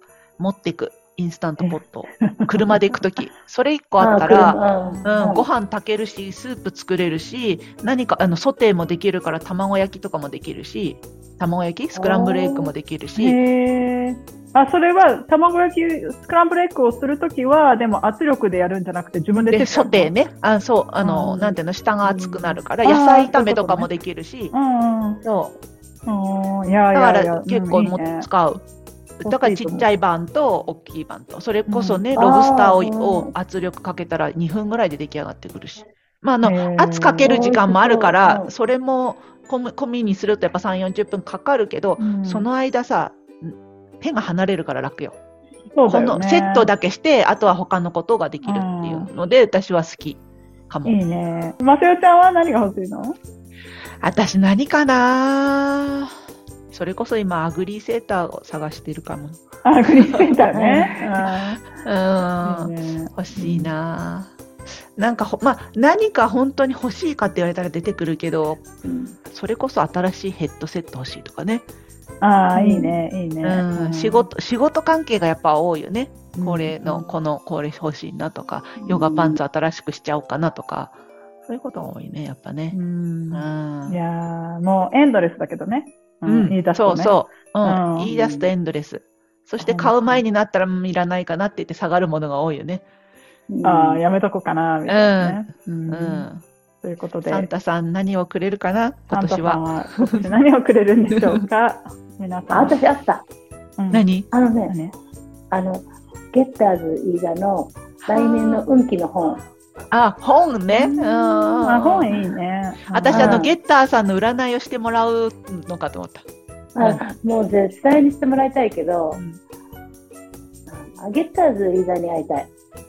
持ってく。インスタントポットを。車で行くとき。それ一個あったら、らうん、ご飯炊けるし、スープ作れるし、何か、あの、ソテーもできるから、卵焼きとかもできるし、卵焼きスクランブルエッグもできるし、へーあそれは卵焼きスクランブルエッグをするときはでも圧力でやるんじゃなくて自分で手で、でソテーね。あそう、あの、うんなんていうの、下が熱くなるから、うん野あ菜ーそ炒ういうことねめとかもできるし、うんうんそう。うんいやだかいやいやら、結構もうんいいね使う。だからちっちゃい版と大きい版と、それこそね、うんロブスターをあーを圧力かけたら2分ぐらいで出来上がってくるし。まあ、あへーの、圧かける時間もあるか美味しらそ、うそれも込み込みにするとやっぱ3、40分かかるけど、うんその間さ、手が離れるから楽よ。そうこだよのねセットだけして、あとは他のことができるっていうので、私は好きかも。いいね。マセオちゃんは何が欲しいの私何かなそれこそ今、アグリーセーターを探してるかも。あ、クリスペンターね。うーん。うんいいね欲しいなぁ、なんかほ、まあ、何か本当に欲しいかって言われたら出てくるけど、それこそ新しいヘッドセット欲しいとかね。ああ、いいね、いいね。うん、仕事、仕事関係がやっぱ多いよね。これの、この、これ欲しいなとか、ヨガパンツ新しくしちゃおうかなとか、そういうことが多いね、やっぱねう。ん。ういん。やーもうエンドレスだけどね。うん言い出すそとうね。そう。うん。うん言い出すとエンドレス。そして買う前になったらうんいらないかなって言って下がるものが多いよね。ああ、やめとこうかな、みたいなね。ううんん。ということで、サンタさん何をくれるかな今サンタ年さんは。は今年何をくれるんでしょうか皆さあ、ん。私あった。うん、何あのね、ねあの、ゲッターズ飯田の来年の運気の本。あ、本ね。うん。あ、あ本いいね。私、うんあの、ゲッターさんの占いをしてもらうのかと思った。あもう絶対にしてもらいたいけど、あゲッターズ飯田に会いたい。